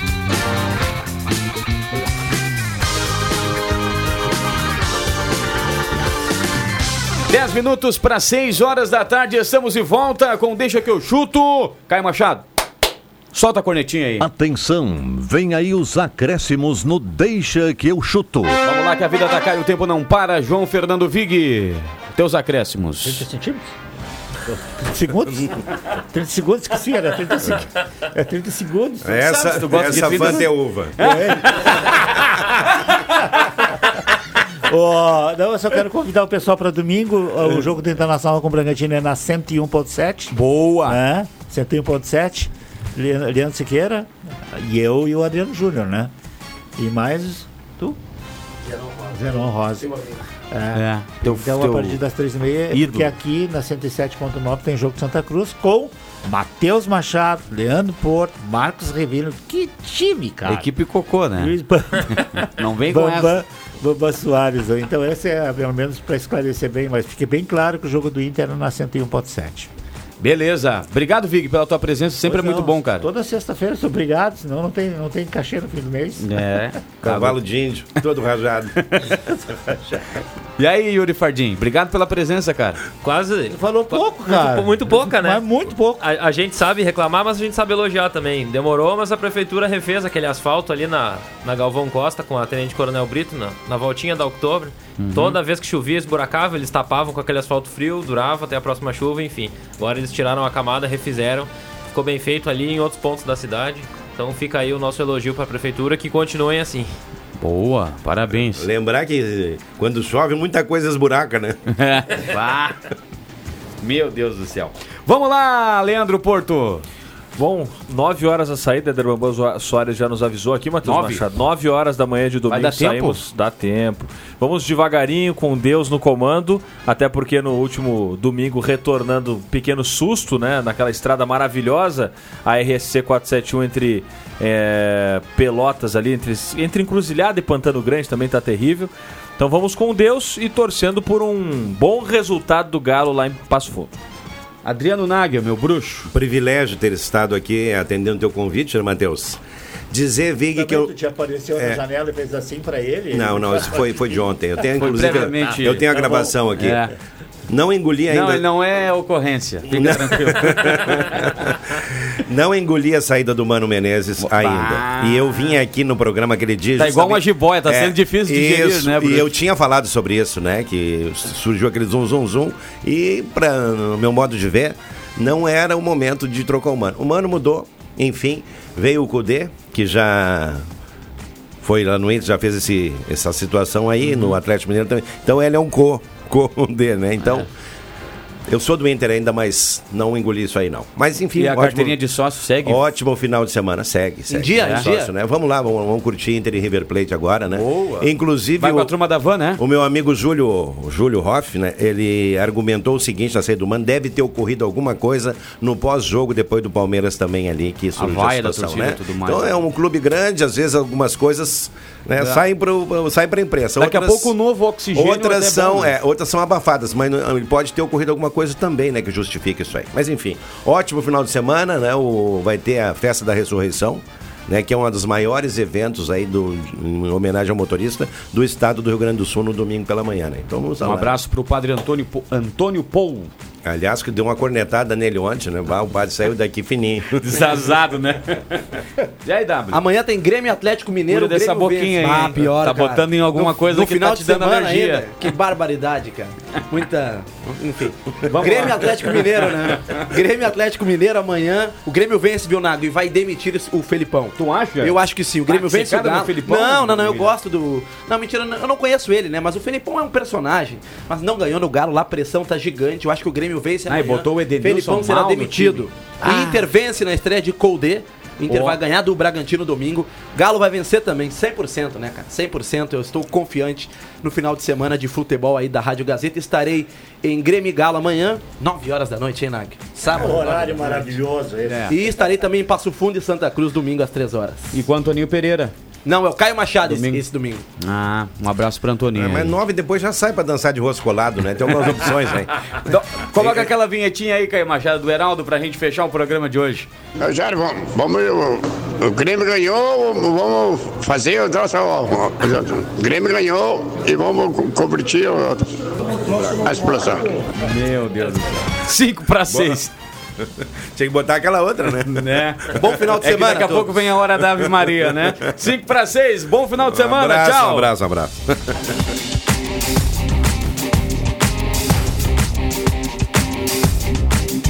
Dez minutos para 6 horas da tarde, estamos de volta com Deixa que eu chuto. Caio Machado, solta a cornetinha aí. Atenção, vem aí os acréscimos no Deixa que eu chuto. Vamos lá que a vida tá cá e o tempo não para. João Fernando Vig, teus acréscimos. 30 centímetros? 30 segundos? 30 segundos, esqueci, era 30 segundos. É 30 segundos. Essa, se tu gosta de essa fanta é uva. Ó, não, eu só quero convidar o pessoal para domingo. O jogo do Internacional com o Bragantino é na 101.7. Boa! né? 101.7. Le- Leandro Siqueira e eu e o Adriano Júnior, né? E mais tu? Zenon Rosa. É. É, Então, a partir das três e meia, ídolo. porque aqui na 107.9 tem jogo de Santa Cruz com Matheus Machado, Leandro Porto, Marcos Revino. Que time, cara! Equipe cocô, né? Luiz Não vem com Bambam, essa. Bambam Soares. Então, esse é pelo menos para esclarecer bem, mas fique bem claro que o jogo do Inter era na 101.7. Beleza. Obrigado, Vig, pela tua presença. Sempre Pois é muito não. bom, cara. Toda sexta-feira, sou obrigado, senão não tem, não tem cachê no fim do mês. É. Cavalo de índio, todo rajado. E aí, Yuri Fardim? Obrigado pela presença, cara. Quase. Falou pouco, Muito, cara. pou- muito pouca, né? Mas muito pouco. A, a gente sabe reclamar, mas a gente sabe elogiar também. Demorou, mas a prefeitura refez aquele asfalto ali na, na Galvão Costa com a Tenente Coronel Brito, na, na voltinha da Oktober. Uhum. Toda vez que chovia, esburacava, eles tapavam com aquele asfalto frio, durava até a próxima chuva, enfim. Agora eles tiraram a camada, refizeram. Ficou bem feito ali em outros pontos da cidade. Então fica aí o nosso elogio para a prefeitura que continuem assim. Boa, parabéns. Lembrar que quando chove, muita coisa esburaca, né? Meu Deus do céu. Vamos lá, Leandro Porto. Bom, 9 horas a saída, Derban Soares já nos avisou aqui, Matheus Nove? Machado. 9 horas da manhã de domingo dar tempo? saímos. Dá tempo. Vamos devagarinho, com Deus no comando, até porque no último domingo, retornando um pequeno susto, né? Naquela estrada maravilhosa, a RSC 471 entre é, Pelotas ali, entre, entre Encruzilhada e Pantano Grande também tá terrível. Então vamos com Deus e torcendo por um bom resultado do Galo lá em Passo Fundo. Adriano Nagel, meu bruxo. Privilégio ter estado aqui atendendo teu convite, né, Matheus. Dizer, Vig, que eu. tu te apareceu É. na janela e fez assim pra ele? Não, não, isso foi, foi de ontem. Eu tenho, inclusive, previamente- eu tenho a Tá gravação aqui. É. Não engoli ainda. Não, ele não é ocorrência. Fica tranquilo. Não engoli a saída do Mano Menezes ainda. E eu vim aqui no programa aquele dia. Tá igual uma jiboia, tá sendo difícil de digerir, isso, né, Bruno? E eu tinha falado sobre isso, né? Que surgiu aquele zum, zum, zum. E, para no meu modo de ver, não era o momento de trocar o Mano. O Mano mudou, enfim. Veio o Cudê, que já foi lá no Inter, já fez esse, essa situação aí, Uhum. no Atlético Mineiro também. Então ele é um co, co dele, né? Então. É. Eu sou do Inter ainda, mas não engoli isso aí não. Mas enfim, E a ótimo- carteirinha de sócio segue? Ótimo final de semana, segue, segue. dia, É. em dia? Sócio, né? Vamos lá, vamos, vamos curtir Inter e River Plate agora, né? Boa. Inclusive Vai com o, a turma da van, né? o meu amigo Júlio, Júlio Hoff, né? Ele argumentou o seguinte na saída do Mano, deve ter ocorrido alguma coisa no pós-jogo depois do Palmeiras também ali que surgiu a, da situação, né? tudo mais, então né? é um clube grande, às vezes algumas coisas né, É. saem para saem para imprensa. Daqui a pouco o novo oxigênio Outras é são, bom, né? é, outras são abafadas, mas não- pode ter ocorrido alguma coisa também, né, que justifique isso aí. Mas enfim, ótimo final de semana, né? O, vai ter a festa da ressurreição. Né, que é um dos maiores eventos aí do, em homenagem ao motorista do estado do Rio Grande do Sul no domingo pela manhã, né? Então vamos Um abraço pro padre Antônio, Antônio Pou. Aliás, que deu uma cornetada nele ontem, né? O padre saiu daqui fininho. Desazado, né? e aí, W? Amanhã tem Grêmio Atlético Mineiro. Cuida dessa Grêmio boquinha aí, Ah, pior, Tá cara. botando em alguma No- coisa no que final tá de te dando semana alergia. ainda. Que barbaridade, cara. Muita. Enfim. Vamos Grêmio lá. Atlético Mineiro, né? Grêmio Atlético Mineiro amanhã. O Grêmio vence, viu, Nago? E vai demitir o Felipão. Tu acha? Eu acho que sim. O Grêmio Tá vence o Galo. Felipão, Não, não, não. Eu gosto do. Não, mentira. Eu não conheço ele, né? Mas o Felipão é um personagem. Mas não ganhou no Galo. Lá a pressão tá gigante. Eu acho que o Grêmio vence Ah, e amanhã. botou o Edenilson Felipão será demitido. Ah. Inter vence na estreia de Colde. Inter vai ganhar do Bragantino domingo. Galo vai vencer também, 100%, né, cara? 100%. Eu estou confiante no final de semana de futebol aí da Rádio Gazeta. Estarei em Grêmio e Galo amanhã, 9 horas da noite, hein, Nag? Sábado. Horário da noite. maravilhoso esse. É. E estarei também em Passo Fundo e Santa Cruz domingo às 3 horas. E com o Antoninho Pereira. Não, é o Caio Machado esse- Domingo. esse domingo. Ah, um abraço pro Antoninho. É, mas nove depois já sai pra dançar de rosto colado, né? Tem algumas opções aí. Então, coloca aquela vinhetinha aí, Caio Machado, do Heraldo, pra gente fechar o programa de hoje. Jair, vamos, vamos o, o Grêmio ganhou, vamos fazer o ó, ó, O Grêmio ganhou e vamos co- convertir a explosão. Meu Deus do céu. 5 pra 6. Tinha que botar aquela outra, né? Né? Bom final de É semana. daqui a todos. pouco vem a hora da Ave Maria, né? 5 pra 6. Bom final de semana. abraço, Tchau. Um abraço, um abraço.